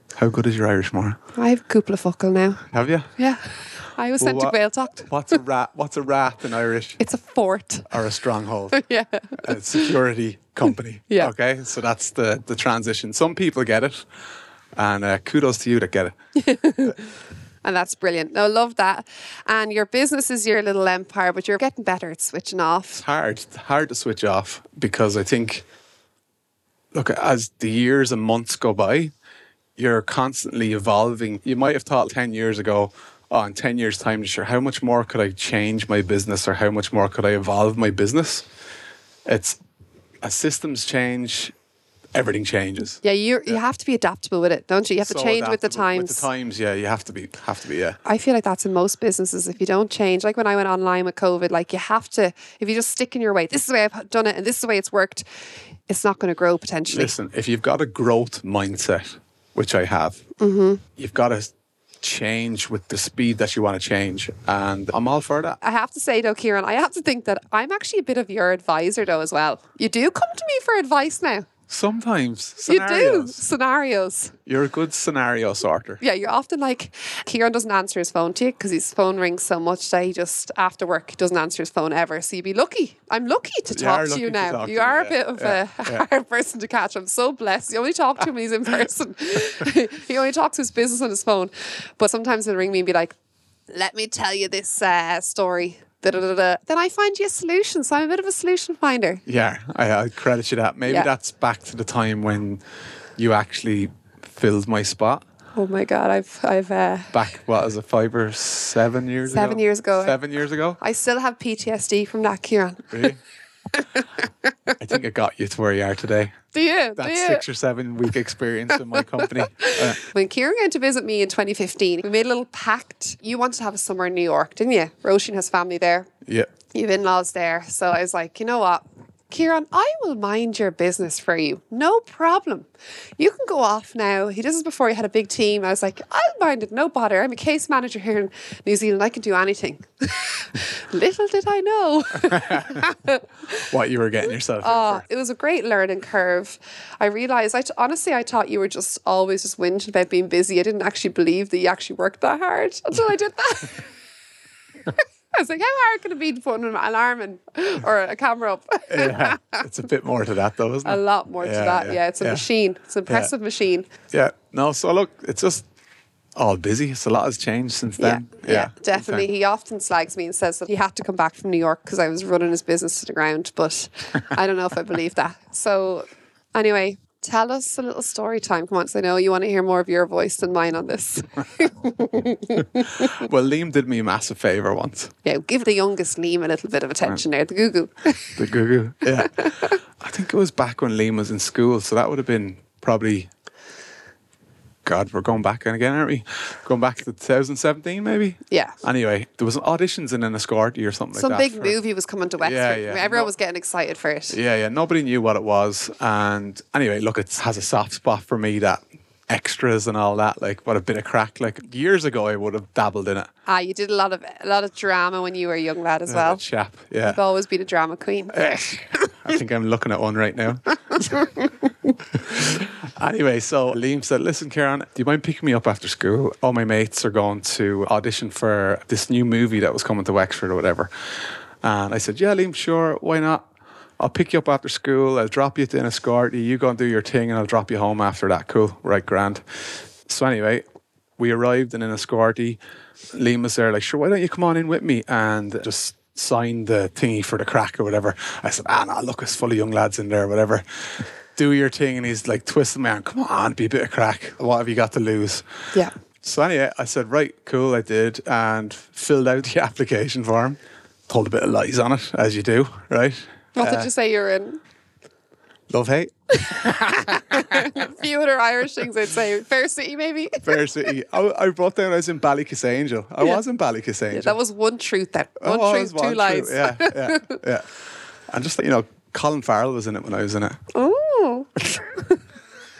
How good is your Irish, Mara? I have couple of fuckle now. Have you? Yeah. I was sent Well, to what- Gaeltacht. What's a rat? What's a rat in Irish? It's a fort. Or a stronghold, Yeah. a security company. Yeah. Okay, so that's the the transition. Some people get it, and uh, kudos to you that get it. And that's brilliant. No, love that. And your business is your little empire, but you're getting better at switching off. It's hard, It's hard to switch off because I think, look, as the years and months go by, you're constantly evolving. You might have thought 10 years ago, oh, in 10 years' time, sure, how much more could I change my business or how much more could I evolve my business? It's as systems change, everything changes. Yeah, you you have to be adaptable with it, don't you? You have to So change with the adaptable- times. With the times, yeah, you have to be, have to be, yeah. I feel like that's in most businesses. If you don't change, like when I went online with COVID, like you have to, if you just stick in your way, this is the way I've done it and this is the way it's worked, it's not going to grow potentially. Listen, if you've got a growth mindset, which I have, Mm-hmm. you've got to change with the speed that you want to change. And I'm all for that. I have to say though, Kieran, I have to think that I'm actually a bit of your advisor though as well. You do come to me for advice now. Sometimes You do scenarios, scenarios. you are a good scenario sorter. Yeah, you're often like Kieran doesn't answer his phone to you because his phone rings so much that he just after work he doesn't answer his phone ever. So you'd be lucky. I'm lucky to You talk are to you lucky to now. talk you to me, are a yeah, bit of yeah, a hard person to catch. I'm so blessed. You only talk to him when he's in person. he only talks his business on his phone. But sometimes he'll ring me and be like, "Let me tell you this uh, story." Da, da, da, da. Then I find you a solution. So I'm a bit of a solution finder. Yeah, I, I credit you that. Maybe Yeah. that's back to the time when you actually filled my spot. Oh my god, I've I've uh, Back, what is it, five or seven years ago? Seven years ago. Seven years ago? I still have PTSD from that, Kieran. Really? I think it got you to where you are today. Do you? That do you? six or seven week experience in my company. Uh, When Kieran came to visit me in 2015, we made a little pact. You wanted to have a summer in New York, didn't you? Roisin has family there. yeah. You've in laws there. So I was like, you know what? Kieran, I will mind your business for you. No problem. You can go off now. He does this before he had a big team. I was like, I'll mind it, no bother. I'm a case manager here in New Zealand. I can do anything. Little did I know. What you were getting yourself Oh, in for. it was a great learning curve. I realized, I t- honestly, I thought you were just always just whinging about being busy. I didn't actually believe that you actually worked that hard until I did that. I was like, how hard could it be to put an alarm in or a camera up? Yeah. It's a bit more to that though, isn't it? a lot more to Yeah, that. yeah, Yeah, it's a yeah. machine. It's an impressive machine. Yeah. No, so look, it's just all busy. It's a lot has changed since then. yeah, definitely. He often slags me and says that he had to come back from New York because I was running his business to the ground. But I don't know if I believe that. So, anyway, tell us a little story time. Come on, 'cause I know you want to hear more of your voice than mine on this. Okay. Well, Liam did me a massive favor once. yeah, give the youngest Liam a little bit of attention there, the goo goo. The Google. Yeah. I think it was back when Liam was in school. So that would have been probably, God, we're going back in again, aren't we? Going back to 2017, maybe? Yeah. Anyway, there was auditions in an Escorti or something Some like that. big for- movie was coming to Wexford. Yeah, yeah. Everyone No- was getting excited for it. Yeah, yeah. Nobody knew what it was. And anyway, look, it has a soft spot for me that extras and all that. Like, what a bit of crack. Like, years ago, I would have dabbled in it. Ah, you did a lot of a lot of drama when you were a young lad as Well, well. chap. Yeah. You've always been a drama queen. I think I'm looking at one right now. anyway, so Liam said, Listen, Karen, do you mind picking me up after school? All my mates are going to audition for this new movie that was coming to Wexford or whatever. And I said, Yeah, Liam, sure. Why not? I'll pick you up after school. I'll drop you to an escort. You go and do your thing, and I'll drop you home after that. Cool. Right, grand. So, anyway, we arrived in an escorty. Liam was there, like, sure, why don't you come on in with me and just sign the thingy for the crack or whatever. I said, ah, no, look, it's full of young lads in there, whatever. Do your thing. And he's like, twisting me on, come on, be a bit of crack. What have you got to lose? Yeah. So anyway, I said, right, cool, I did, and filled out the application form. Told a bit of lies on it, as you do, right? What Uh, did you say you were in? Love hate. few other Irish things I'd say. Fair City, maybe. Fair City. I, I brought down I was in Ballycasangel. I was in Ballycasangel. That was one truth then. One Oh, truth, it was one two lies. Yeah, yeah, yeah. And just, you know, Colin Farrell was in it when I was in it. Oh.